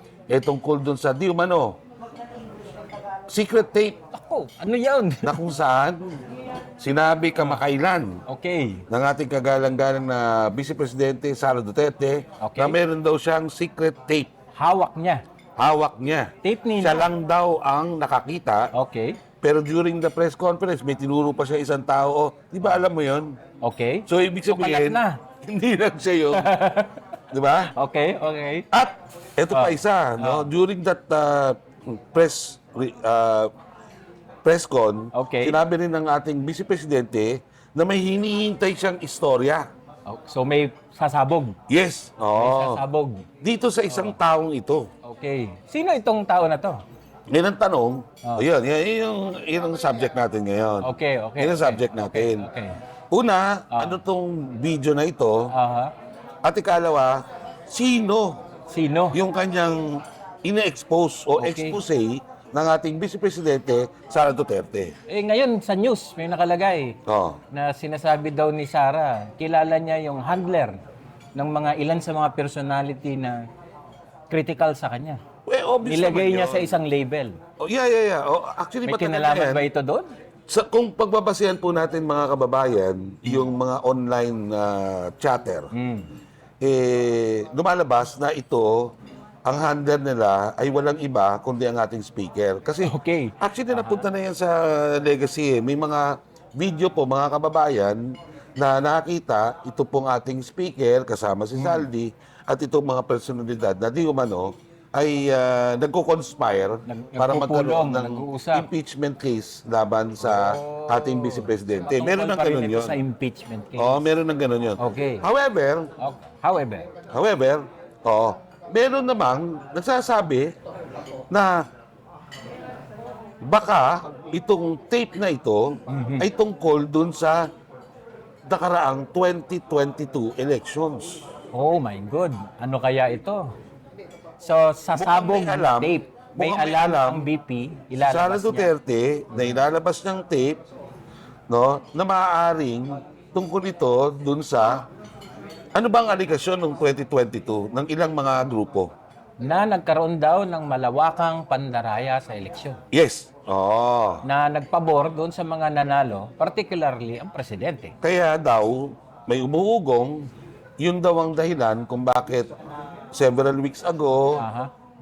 eh tungkol dun sa di umano, secret tape Ako, ano yun? na kung saan sinabi kamakailan Okay. ng ating kagalang-galang na Vice Presidente Sara Duterte Okay. na meron daw siyang secret tape. Hawak niya. Hawak niya. Tape nino. Siya lang daw ang nakakita Okay. Pero during the press conference, may tinuro pa siya isang tao. Oh, di ba alam mo yon? Okay. So, ibig So, sabihin, na. hindi lang siya yun. di ba? Okay, okay. At, eto pa Ah. isa, no? During that uh, press re- uh, press con, Okay. sinabi rin ng ating Vice Presidente na may hinihintay siyang istorya. Oh, So may sasabog. Yes. May Oo. sasabog. Dito sa isang taong ito. Okay. Sino itong tao na to? Yan ang tanong. Ah. Ayun, yan, yun, yung, yun ang subject natin ngayon. Okay, okay. Yan ang okay. subject natin. Okay. Una, Ah. ano tong video na ito? Aha. At ikalawa, sino Sino? yung kanyang ine-expose o Okay. expose ng ating Vice Presidente, Sara Duterte? Eh ngayon sa news may nakalagay Oh. na sinasabi daw ni Sarah, kilala niya yung handler ng mga ilan sa mga personality na critical sa kanya. Well, obvious Nilagay naman niya yun. sa isang label. Oh, yeah, yeah, yeah. Oh, actually, May matagal na kinalaman yan. ba ito doon? Sa, kung pagbabasihan po natin mga kababayan, yung mga online uh, chatter, Hmm. eh, lumalabas na ito, ang handler nila ay walang iba kundi ang ating speaker. Kasi Okay. actually napunta na yan sa legacy. eh. May mga video po mga kababayan na nakita ito pong ating speaker kasama si Saldi at itong mga personalidad na di umano ay uh, nagko-conspire Nag- para magkaroon ng nag-uusap. impeachment case laban sa ating vice presidente. Meron ng Tungkol pa rin ganun ito yun. sa impeachment case. Oo, meron ng ganun yun. Okay. However, Oh, However, However, oo, meron namang nagsasabi na baka itong tape na ito ay tungkol dun sa nakaraang 2022 elections. oh my God, ano kaya ito? So, sasabog may ng alam. tape. May Mukhang may alam, alam. ang BP, Sara ilalabas niya. Duterte na ilalabas ng tape no, na maaaring tungkol ito dun sa ano bang aligasyon ng 2022 ng ilang mga grupo? Na nagkaroon daw ng malawakang pandaraya sa eleksyon. Yes. Oh. Na nagpabor doon sa mga nanalo, particularly ang presidente. Kaya daw, may umuugong, yun daw ang dahilan kung bakit several weeks ago Aha.